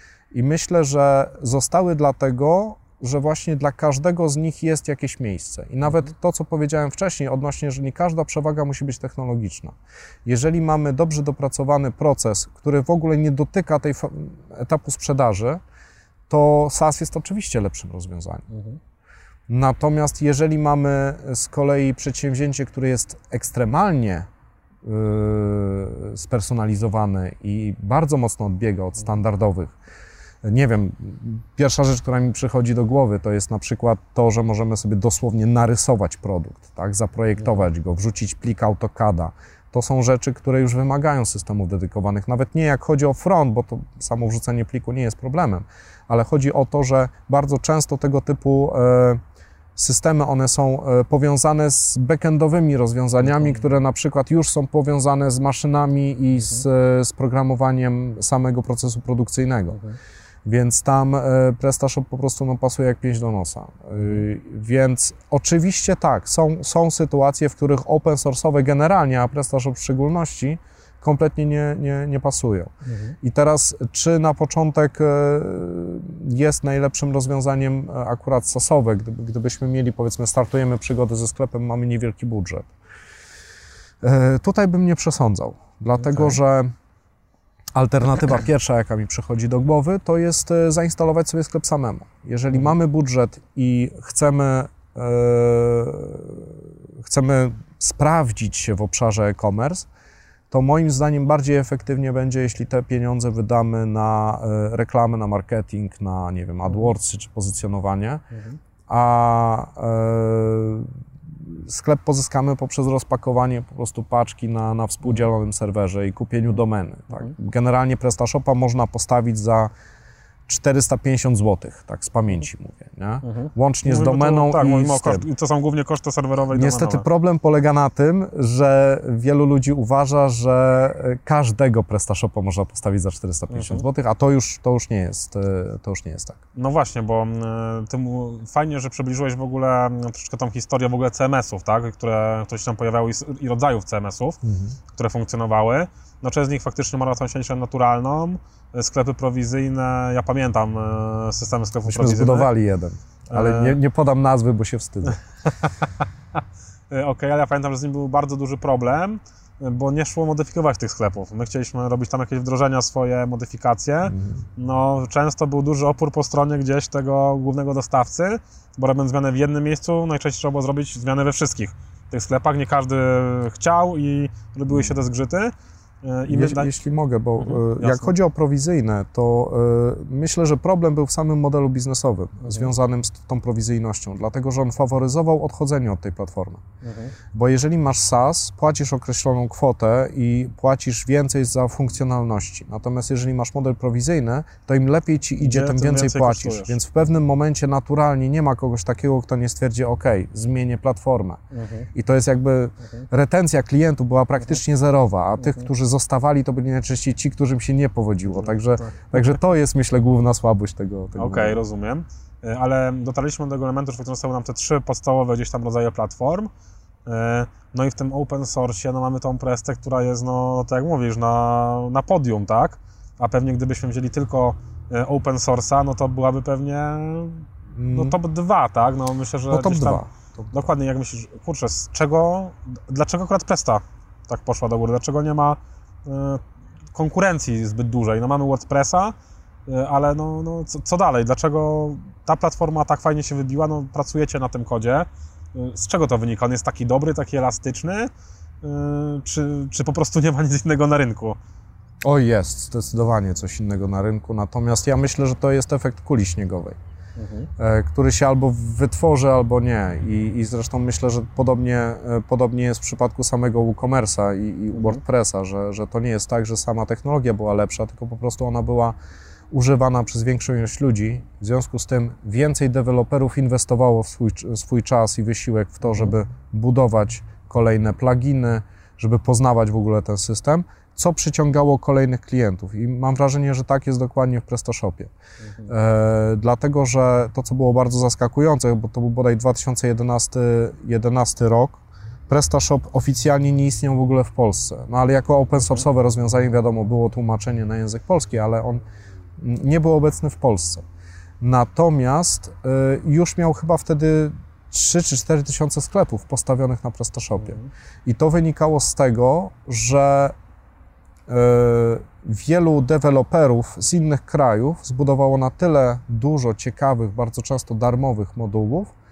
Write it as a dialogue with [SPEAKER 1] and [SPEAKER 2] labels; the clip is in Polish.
[SPEAKER 1] I myślę, że zostały dlatego, że właśnie dla każdego z nich jest jakieś miejsce. I nawet to, co powiedziałem wcześniej, odnośnie, że nie każda przewaga musi być technologiczna. Jeżeli mamy dobrze dopracowany proces, który w ogóle nie dotyka tej etapu sprzedaży, to SaaS jest oczywiście lepszym rozwiązaniem. Natomiast jeżeli mamy z kolei przedsięwzięcie, które jest ekstremalnie yy, spersonalizowane i bardzo mocno odbiega od standardowych, nie wiem, pierwsza rzecz, która mi przychodzi do głowy, to jest na przykład to, że możemy sobie dosłownie narysować produkt, tak, zaprojektować go, wrzucić plik AutoCADa. To są rzeczy, które już wymagają systemów dedykowanych. Nawet nie jak chodzi o front, bo to samo wrzucenie pliku nie jest problemem, ale chodzi o to, że bardzo często tego typu e, systemy, one są e, powiązane z backendowymi rozwiązaniami, które na przykład już są powiązane z maszynami i z, e, z programowaniem samego procesu produkcyjnego. Więc tam e, PrestaShop po prostu no, pasuje jak pięść do nosa. Y, Więc oczywiście tak, są, są sytuacje, w których open source'owe generalnie, a PrestaShop w szczególności, kompletnie nie, nie, nie pasują. I teraz, czy na początek e, jest najlepszym rozwiązaniem e, akurat stosowe, gdyby, gdybyśmy mieli, powiedzmy, startujemy przygodę ze sklepem, mamy niewielki budżet? E, Tutaj bym nie przesądzał, dlatego
[SPEAKER 2] Okej.
[SPEAKER 1] że alternatywa pierwsza, jaka mi przychodzi do głowy, to jest e, zainstalować sobie sklep samemu. Jeżeli mamy budżet i chcemy, e, chcemy sprawdzić się w obszarze e-commerce, to moim zdaniem bardziej efektywnie będzie, jeśli te pieniądze wydamy na e, reklamy, na marketing, na, nie wiem, AdWordsy czy pozycjonowanie, a e, sklep pozyskamy poprzez rozpakowanie po prostu paczki na, na współdzielonym serwerze i kupieniu domeny. Tak. Generalnie PrestaShopa można postawić za 450 zł, tak z pamięci mówię, nie? łącznie z
[SPEAKER 2] Mówimy tu-
[SPEAKER 1] domeną
[SPEAKER 2] tak,
[SPEAKER 1] i z
[SPEAKER 2] koszt, to są głównie koszty serwerowe i
[SPEAKER 1] Niestety
[SPEAKER 2] domenowe.
[SPEAKER 1] problem polega na tym, że wielu ludzi uważa, że każdego PrestaShopa można postawić za 450 zł, a to już, to już nie jest, e, to już nie jest tak.
[SPEAKER 2] No właśnie, bo ty mu, fajnie, że przybliżyłeś w ogóle troszeczkę tą historię w ogóle CMS-ów, tak? które, które się tam pojawiały i, i rodzajów CMS-ów, które funkcjonowały. No część z nich faktycznie ma tą sieć naturalną, y, sklepy prowizyjne, ja pamiętam y, systemy sklepów
[SPEAKER 1] Myśmy
[SPEAKER 2] prowizyjnych.
[SPEAKER 1] zbudowali jeden, ale
[SPEAKER 2] E.
[SPEAKER 1] nie, nie podam nazwy, bo się wstydzę.
[SPEAKER 2] Okej, ale ja pamiętam, że z nim był bardzo duży problem, bo nie szło modyfikować tych sklepów. My chcieliśmy robić tam jakieś wdrożenia, swoje modyfikacje. No, często był duży opór po stronie gdzieś tego głównego dostawcy, bo robiąc zmianę w jednym miejscu, najczęściej trzeba było zrobić zmianę we wszystkich tych sklepach. Nie każdy chciał i robiły się te zgrzyty. I
[SPEAKER 1] Je,
[SPEAKER 2] my da-
[SPEAKER 1] jeśli mogę, bo
[SPEAKER 2] Mhm,
[SPEAKER 1] e, jak chodzi o prowizyjne, to e, myślę, że problem był w samym modelu biznesowym
[SPEAKER 2] Mhm.
[SPEAKER 1] związanym z tą prowizyjnością, dlatego że on faworyzował odchodzenie od tej platformy.
[SPEAKER 2] Mhm.
[SPEAKER 1] Bo jeżeli masz SaaS, płacisz określoną kwotę i płacisz więcej za funkcjonalności. Natomiast jeżeli masz model prowizyjny, to im lepiej ci idzie,
[SPEAKER 2] Idzie,
[SPEAKER 1] tym więcej,
[SPEAKER 2] więcej
[SPEAKER 1] płacisz.
[SPEAKER 2] kosztujesz.
[SPEAKER 1] Więc w pewnym momencie naturalnie nie ma kogoś takiego, kto nie stwierdzi, OK, zmienię platformę.
[SPEAKER 2] Mhm.
[SPEAKER 1] I to jest jakby retencja klientów była praktycznie zerowa, a
[SPEAKER 2] Mhm.
[SPEAKER 1] tych, którzy zostawali, to byli najczęściej ci, którym się nie powodziło. Także,
[SPEAKER 2] tak.
[SPEAKER 1] także to jest, myślę, główna słabość tego. tego
[SPEAKER 2] Okej,
[SPEAKER 1] modelu.
[SPEAKER 2] rozumiem. E, Ale dotarliśmy do tego elementu, że zostały nam te trzy podstawowe gdzieś tam rodzaje platform. E, No i w tym open source no mamy tą prestę, która jest, no tak jak mówisz, na, na podium, tak? A pewnie gdybyśmy wzięli tylko e, open source'a, no to byłaby pewnie no top 2, tak? No myślę, że
[SPEAKER 1] No top
[SPEAKER 2] gdzieś tam,
[SPEAKER 1] 2. Top dwa.
[SPEAKER 2] Dokładnie, jak myślisz, kurczę, z czego, dlaczego akurat Presta tak poszła do góry? Dlaczego nie ma konkurencji zbyt dużej? No mamy WordPressa, e, ale no, no co, co dalej? Dlaczego ta platforma tak fajnie się wybiła? No pracujecie na tym kodzie. E, Z czego to wynika? On jest taki dobry, taki elastyczny? E, Czy, czy po prostu nie ma nic innego na rynku?
[SPEAKER 1] O, jest zdecydowanie coś innego na rynku, natomiast ja myślę, że to jest efekt kuli śniegowej, e, który się albo wytworzy, albo nie. I, i zresztą myślę, że podobnie, e, podobnie jest w przypadku samego WooCommerce'a i, i WordPressa, że, że to nie jest tak, że sama technologia była lepsza, tylko po prostu ona była używana przez większą ilość ludzi. W związku z tym więcej deweloperów inwestowało w swój, swój czas i wysiłek w to, żeby budować kolejne pluginy, żeby poznawać w ogóle ten system, co przyciągało kolejnych klientów. I mam wrażenie, że tak jest dokładnie w PrestaShopie. E, dlatego, że to, co było bardzo zaskakujące, bo to był bodaj 2011 11 rok, PrestaShop oficjalnie nie istniał w ogóle w Polsce. No ale jako open source'owe rozwiązanie, wiadomo, było tłumaczenie na język polski, ale on nie był obecny w Polsce. Natomiast y, już miał chyba wtedy 3 czy 4 tysiące sklepów postawionych na PrestaShopie. I to wynikało z tego, że wielu deweloperów z innych krajów zbudowało na tyle dużo ciekawych, bardzo często darmowych modułów,